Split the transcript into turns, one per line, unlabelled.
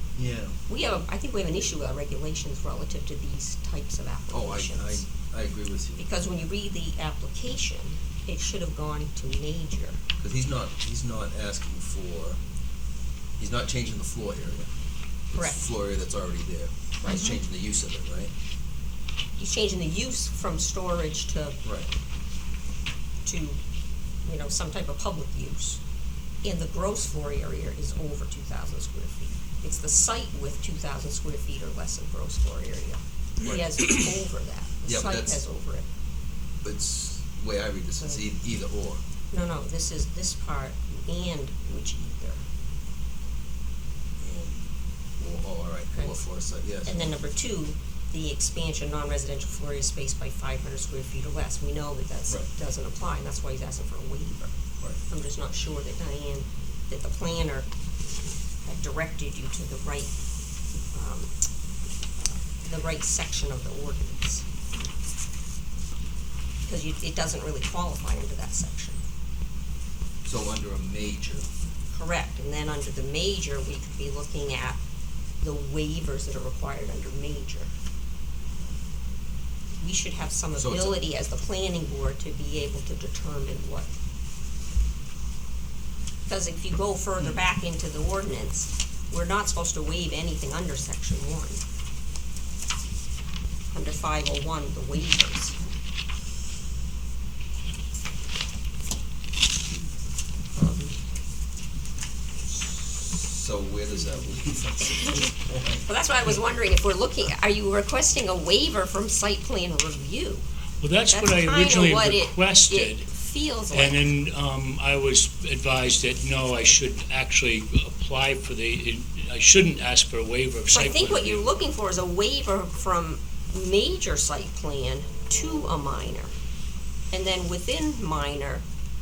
we have, I think we have an issue with our regulations relative to these types of
Oh, I,
applications.
I, I agree with you,
Because when you read the application, it should have gone to major.
because he's not, he's not asking for, he's not changing the floor area. It's
Correct. Mm-hmm.
the floor area that's already there. He's changing the use of it, right?
He's changing the use from storage to,
Right.
to, you know, some type of public use. And the gross floor area is over two thousand square feet. It's the site with two thousand square feet or less of gross floor area.
Right.
He has over that. The
Yeah, but
site
that's-
has over it.
It's, the way I read this, it's e- either or.
No, no, this is this part and which either.
And- Or, or, all right, or
Okay.
for a site, yes.
And then number two, the expansion, non-residential floor area space by five hundred square feet or less, we know that that's,
Right.
doesn't apply, and that's why he's asking for a waiver.
Right.
I'm just not sure that Diane, that the planner had directed you to the right, um, the right section of the ordinance. Because you, it doesn't really qualify under that section.
So under a major,
Correct, and then under the major, we could be looking at the waivers that are required under major. We should have some
So it's a-
ability as the planning board to be able to determine what. Because if you go further back into the ordinance, we're not supposed to waive anything under section one. Under five oh one, the waivers.
so where does that leave us?
Well, that's why I was wondering if we're looking, are you requesting a waiver from site plan review?
Well, that's
That's
what I
kinda
originally
what it-
requested,
It feels like.
and then um, I was advised that, no, I should actually apply for the, I shouldn't ask for a waiver of
So I
site
think what
plan
you're
review.
looking for is a waiver from major site plan to a minor. And then within minor,